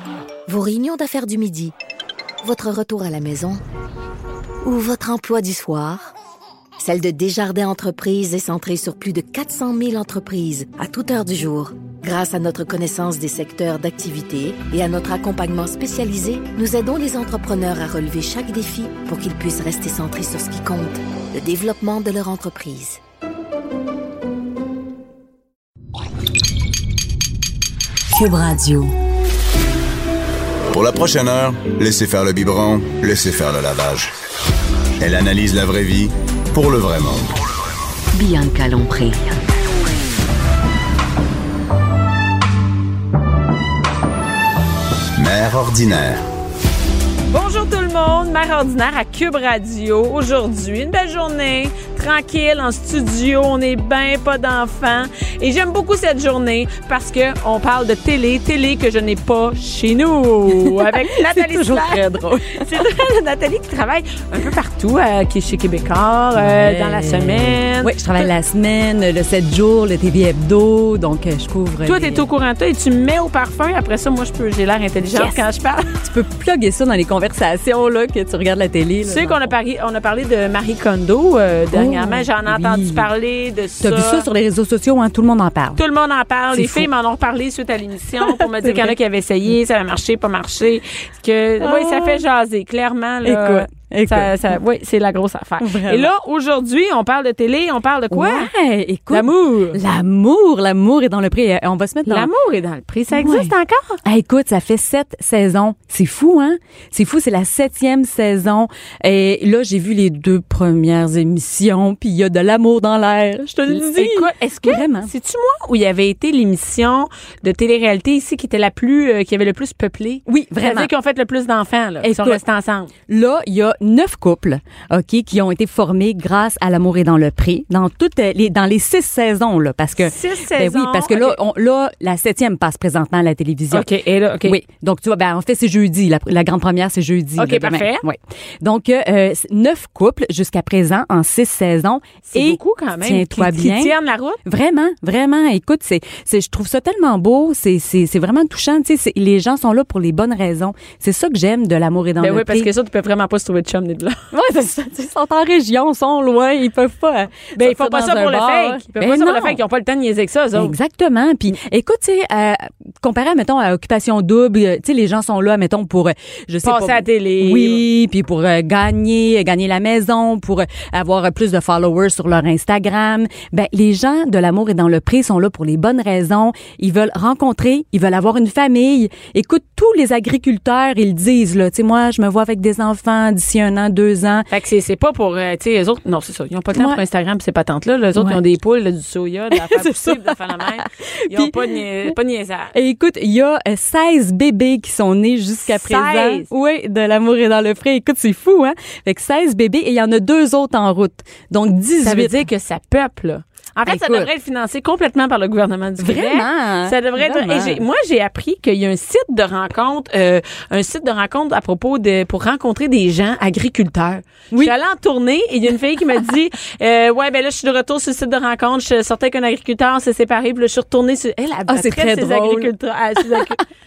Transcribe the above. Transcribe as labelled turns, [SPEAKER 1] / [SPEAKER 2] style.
[SPEAKER 1] vos réunions d'affaires du midi, votre retour à la maison ou votre emploi du soir, celle de Desjardins Entreprises est centrée sur plus de 400 000 entreprises à toute heure du jour. Grâce à notre connaissance des secteurs d'activité et à notre accompagnement spécialisé, nous aidons les entrepreneurs à relever chaque défi pour qu'ils puissent rester centrés sur ce qui compte, le développement de leur entreprise.
[SPEAKER 2] Cube Radio.
[SPEAKER 3] Pour la prochaine heure, laissez faire le biberon, laissez faire le lavage. Elle analyse la vraie vie pour le vrai monde.
[SPEAKER 2] Bianca Lompré.
[SPEAKER 3] Mère ordinaire.
[SPEAKER 4] Bonjour tout le monde, Mère Ordinaire à Cube Radio. Aujourd'hui, une belle journée, tranquille, en studio, on est bien, pas d'enfants. Et j'aime beaucoup cette journée parce que on parle de télé, télé que je n'ai pas chez nous. Avec Nathalie
[SPEAKER 5] toujours
[SPEAKER 4] Slack.
[SPEAKER 5] très drôle.
[SPEAKER 4] C'est vrai, Nathalie qui travaille un peu partout, euh, qui est chez Québécois, euh, dans la semaine.
[SPEAKER 5] Oui, je travaille la semaine, le 7 jours, le TV Hebdo, donc euh, je couvre.
[SPEAKER 4] Toi,
[SPEAKER 5] les-
[SPEAKER 4] t'es au courant de toi et tu me mets au parfum. Après ça, moi, je peux, j'ai l'air intelligente
[SPEAKER 5] Yes.
[SPEAKER 4] quand je parle.
[SPEAKER 5] Tu peux plugger ça dans les conversations là, que tu regardes la télé.
[SPEAKER 4] Tu sais qu'on a, pari- on a parlé de Marie Kondo euh, dernièrement. J'en ai
[SPEAKER 5] Oh, oui.
[SPEAKER 4] entendu parler de
[SPEAKER 5] Tu
[SPEAKER 4] ça.
[SPEAKER 5] as vu ça sur les réseaux sociaux, hein? tout le monde en parle.
[SPEAKER 4] Tout le monde en parle.
[SPEAKER 5] C'est
[SPEAKER 4] Les
[SPEAKER 5] fou.
[SPEAKER 4] filles m'en ont parlé suite à l'émission pour me
[SPEAKER 5] C'est
[SPEAKER 4] dire qu'il y en a
[SPEAKER 5] vrai.
[SPEAKER 4] qui avaient essayé, ça a marché, pas marché. Que, Oui, ça fait jaser, clairement. Là,
[SPEAKER 5] Ah. Écoute, écoute.
[SPEAKER 4] Ça, ça- oui, c'est la grosse affaire.
[SPEAKER 5] Vraiment.
[SPEAKER 4] Et là, aujourd'hui, on parle de télé, on parle de quoi?
[SPEAKER 5] Ouais, écoute.
[SPEAKER 4] L'amour.
[SPEAKER 5] L'amour, l'amour est dans le prix. Euh, On va se mettre dans
[SPEAKER 4] L'amour est dans le prix. Ça existe
[SPEAKER 5] Ouais.
[SPEAKER 4] encore?
[SPEAKER 5] Ah, écoute, ça fait sept saisons. C'est fou, hein? C'est fou, c'est la septième saison. Et là, j'ai vu les deux premières émissions, puis il y a de l'amour dans l'air. Je te le dis.
[SPEAKER 4] Écoute, est-ce que
[SPEAKER 5] Vraiment.
[SPEAKER 4] c'est-tu moi où il y avait été l'émission de télé-réalité ici qui était la plus euh, qui avait le plus peuplée?
[SPEAKER 5] Oui,
[SPEAKER 4] C'est-à-dire
[SPEAKER 5] vraiment.
[SPEAKER 4] qu'ils ont fait le plus d'enfants, là. Ils sont
[SPEAKER 5] Écoute.
[SPEAKER 4] restés ensemble.
[SPEAKER 5] Là, il y a neuf couples, OK, qui ont été formés grâce à l'amour et dans le prix, dans toutes les, dans les six saisons, là, parce que.
[SPEAKER 4] Six
[SPEAKER 5] Ben oui,
[SPEAKER 4] saisons,
[SPEAKER 5] parce que là,
[SPEAKER 4] OK.
[SPEAKER 5] on, là, la septième passe présentement à la télévision.
[SPEAKER 4] OK, et là, OK.
[SPEAKER 5] Oui. Donc, tu vois, ben, en fait, c'est jeudi. La, la grande première, c'est jeudi.
[SPEAKER 4] OK,
[SPEAKER 5] là, demain.
[SPEAKER 4] parfait.
[SPEAKER 5] Oui. Donc, euh, euh, c'est neuf couples jusqu'à présent en six saisons.
[SPEAKER 4] C'est
[SPEAKER 5] Et
[SPEAKER 4] beaucoup quand même.
[SPEAKER 5] Tiens-toi
[SPEAKER 4] qui, qui
[SPEAKER 5] bien.
[SPEAKER 4] tiennent la route.
[SPEAKER 5] Vraiment, vraiment. Écoute, c'est, c'est, je trouve ça tellement beau. C'est, c'est, c'est vraiment touchant. Tu sais, c'est- les gens sont là pour les bonnes raisons. C'est ça que j'aime de l'amour et dans
[SPEAKER 4] Ben
[SPEAKER 5] le
[SPEAKER 4] oui, parce
[SPEAKER 5] prix.
[SPEAKER 4] que ça, tu peux vraiment pas se trouver de chum ni de blanc.
[SPEAKER 5] Ouais, c'est ça. Ils sont en région, ils sont loin, ils peuvent pas.
[SPEAKER 4] Ben, ils font pas ça pour le
[SPEAKER 5] Ben
[SPEAKER 4] fake. Ils font pas ça pour le fake.
[SPEAKER 5] fait
[SPEAKER 4] Ils ont pas le temps de niaiser que ça, eux autres.
[SPEAKER 5] Exactement. Puis, écoute, tu sais, euh, comparé, mettons, à Occupation Double, euh, tu sais, les gens sont là, mettons, pour, euh, je sais
[SPEAKER 4] Passer
[SPEAKER 5] pas...
[SPEAKER 4] à la télé.
[SPEAKER 5] Oui, puis pour euh, gagner, euh, gagner la maison, pour euh, avoir euh, plus de followers sur leur Instagram. Ben, les gens de l'amour et dans le prix sont là pour les bonnes raisons. Ils veulent rencontrer, ils veulent avoir une famille. Écoute, tous les agriculteurs, ils le disent, là, tu sais, moi, je me vois avec des enfants d'ici un an, deux ans.
[SPEAKER 4] Fait que c'est- c'est pas pour, euh, tu sais, les autres, non, c'est ça. Ils ont pas le temps
[SPEAKER 5] Ouais.
[SPEAKER 4] pour Instagram pis ces patentes-là. Les autres,
[SPEAKER 5] Ouais.
[SPEAKER 4] ils ont des poules, là, du soya, de la faire
[SPEAKER 5] C'est
[SPEAKER 4] pousser,
[SPEAKER 5] ça.
[SPEAKER 4] de la faire la même. Ils ont
[SPEAKER 5] Puis-
[SPEAKER 4] pas de, nia- pas de niaisage.
[SPEAKER 5] Et écoute, il y a euh, 16 bébés qui sont nés jusqu'à présent.
[SPEAKER 4] 16?
[SPEAKER 5] Oui, de l'amour et dans le frais. Écoute, c'est fou, hein? Fait que 16 bébés et il y en a deux autres en route. Donc 18.
[SPEAKER 4] Ça veut dire que ça peuple. En fait, ça
[SPEAKER 5] Écoute.
[SPEAKER 4] devrait être financé complètement par le gouvernement du Québec.
[SPEAKER 5] Vraiment?
[SPEAKER 4] Ça devrait être-
[SPEAKER 5] Vraiment.
[SPEAKER 4] et j'ai- moi, j'ai appris qu'il y a un site de rencontre, euh, un site de rencontre à propos de pour rencontrer des gens agriculteurs. Je
[SPEAKER 5] Oui.
[SPEAKER 4] suis allée en tournée et il y a une fille qui m'a dit, euh, ouais, ben là, je suis de retour sur le site de rencontre. Je sortais avec un agriculteur, on s'est séparés, puis là, je suis retournée sur. Elle, elle
[SPEAKER 5] Ah, c'est
[SPEAKER 4] traite
[SPEAKER 5] très
[SPEAKER 4] ses
[SPEAKER 5] drôle.
[SPEAKER 4] agriculteurs. Ah, ses agri-